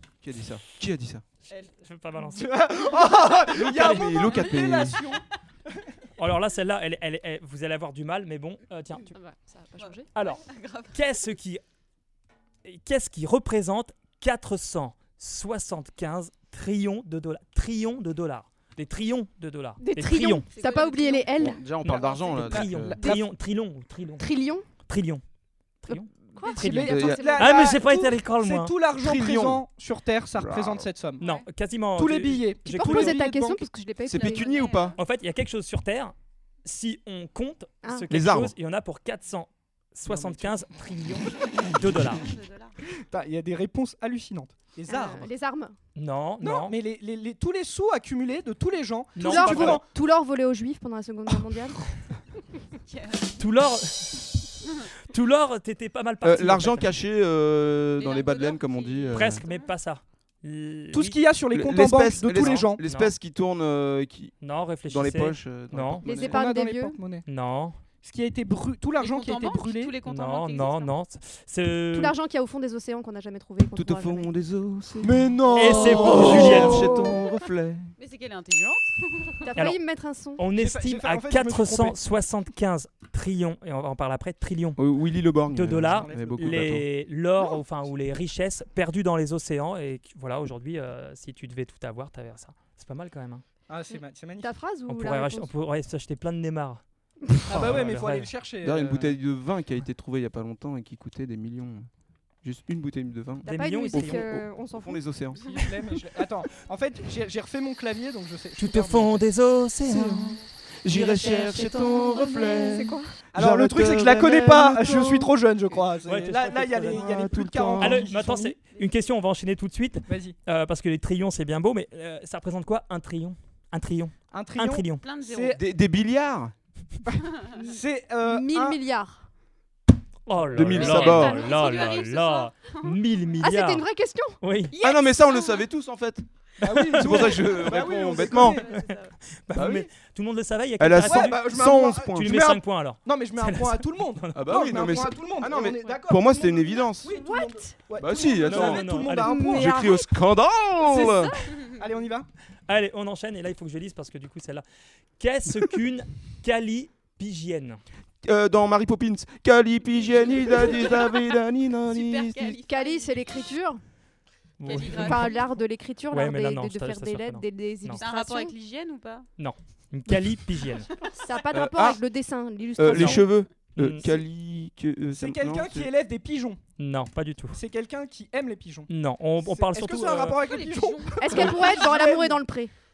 Qui a dit ça Qui a dit ça Je veux pas balancer. Oh, Il y a un mais moment Locat, de mais- délation. Alors là, celle-là, elle, elle, elle- vous allez avoir du mal, mais bon, euh, tiens. tu- Ah bah, ça n'a pas Ouais. changé. Alors, Grave. qu'est-ce qui, qu'est-ce qui représente 475 trillions de dollars, trillions de dollars, des trillions de dollars, Des trillions. C'est T'as quoi, pas des oublié les Bon, L Déjà, on Non, parle d'argent des là. trillions, la- trillions, trillions, ou trillions, Trillions trillions, trillions. Quoi Trillions. Il y a- La- Ah mais la- j'ai pas bah, tout- été à l'école C'est moi. tout l'argent Trillion. présent sur Terre, ça représente cette somme. Non, quasiment. Tous les j'ai- billets. j'ai Tu peux cru- reposer ta Billets de question banque. parce que je l'ai pas C'est écouté. pétunier ou pas En fait, il y a quelque chose sur Terre. Si on compte Ah. ce quelque Les arbres. chose, il y en a pour 475 trillions de dollars. Trillions de dollars. Putain, Il y a des réponses hallucinantes. Les Euh, arbres. les armes. Non, Non, non. mais les, les- les- tous les sous accumulés de tous les gens. Non, Tout l'or pas volé- vrai. Tout l'or volé aux juifs pendant la Seconde Guerre mondiale. Tout l'or. Tout l'or, t'étais pas mal Euh, parti. en L'argent fait. caché euh, Les dans les lampes bas de d'or laine, comme on qui- dit. euh, Presque, mais pas ça. L- Tout ce qu'il y a sur les comptes en banque l'espèce- de tous les gens. L'espèce qui tourne euh, qui... Non, réfléchissez. dans les poches. euh, dans Non. Les porte-monnaie. épargnes. Qu'on a dans des les vieux. porte-monnaies. Non, Ce qui a été brûlé, tout l'argent qui a été brûlé. Tous les comptes en non, banque non, non. C'est. Tout l'argent qu'il y a au fond des océans qu'on n'a jamais trouvé. qu'on Tout au trouvera jamais. fond des océans. Mais non Et c'est Oh. pour Juliette. Chez ton reflet. Mais c'est qu'elle est intelligente. T'as Alors- failli me mettre un son. On J'ai fa- j'ai estime fa- à en fait, je me suis trompé. 475 trillions, et on va en parler après, trillions, Euh, Willy Le Borgne. De euh, dollars, il y avait beaucoup de bateaux. les l'or, enfin ou les richesses perdues dans les océans. Et qui- voilà, aujourd'hui, euh, si tu devais tout avoir, t'avais ça. C'est pas mal quand même. hein. Ah, c'est ma- c'est magnifique. Ta phrase ou On, la pourrait rach- on réponse pourrait s'acheter plein de Neymar. Ah, bah ouais, mais le faut aller rêve. le chercher. D'ailleurs, une euh. bouteille de vin qui a été trouvée il y a pas longtemps et qui coûtait des millions. Juste une bouteille de vin. T'as Des pas une millions, ils musique, font- euh, on s'en Au fond fout. des océans. Si, je l'ai, mais je l'ai- Attends, en fait, j'ai j'ai refait mon clavier, donc je sais. je Tout peux au faire fond des océans. J'irai chercher ton reflet. C'est quoi Alors le Genre truc le c'est que je la te connais pas, remettre je suis trop jeune je crois. C'est- Ouais, t'es là sûr là, que il y a tu les, il y a les connais plus de tout le temps. 40 Ah, le- qui sont attends, mis. c'est une question, on va enchaîner tout de suite. Vas-y, euh, parce que les trillions, c'est bien beau, mais euh, ça représente quoi Un trillion Un trillion un Un trillion. trillion. Plein de C'est- zéros. Des, des billiards C'est euh, 1000 un- milliards. Oh là De mille là sabords. là Allons, là ça lui là arrive ce là soir. 1000 Ah, milliards c'était une vraie question Oui, Ah non, mais ça on le savait tous en fait. Ah oui, C'est pour ça que je Bah oui, on réponds s'y bêtement. connaît. bah, Bah vous oui. mettez- tout le monde le savait, il y a Elle a quelqu'un Ouais, 100 bah, je mets un 111 point. points. Tu lui je mets mets un- 5 points alors. Non mais je mets un C'est la point à tout le monde. Ah Non, bah je oui, mets non un mais point à c'est- tout le monde. Ah on non, mais est d'accord, pour moi tout le c'était une monde- évidence. Oui, tout le monde- ouais, Bah tout si, le monde- attends. tout le monde a un Allez. point. Mais Je crie au C'est ça. scandale Allez, on y va. Allez, on enchaîne et là il faut que je lise parce que du coup celle-là. Qu'est-ce qu'une calipigienne Euh, Dans Mary Poppins, Calipigiani, Daddy, David, Dani, Nani, Super Sti- quali. Cali, c'est l'écriture. Ouais. Calligraphe. Enfin, l'art de l'écriture, Ouais, l'art mais des- là, non, de, je de t'a- faire je des t'assure que lettres, non. des, des C'est un rapport illustrations. avec l'hygiène ou pas Une calipigienne. Ça n'a pas de Euh, rapport ah. avec le dessin, Euh, l'illustration. Les cheveux. Mm. Euh, Cali. que- euh, ça C'est me- quelqu'un non, qui c'est- élève des pigeons. Non, pas du tout. C'est quelqu'un qui aime les pigeons. Non, on, on C'est- parle Est-ce surtout. que c'est un euh, rapport avec les les pigeons pigeons Est-ce qu'elle pourrait être dans l'amour et dans le pré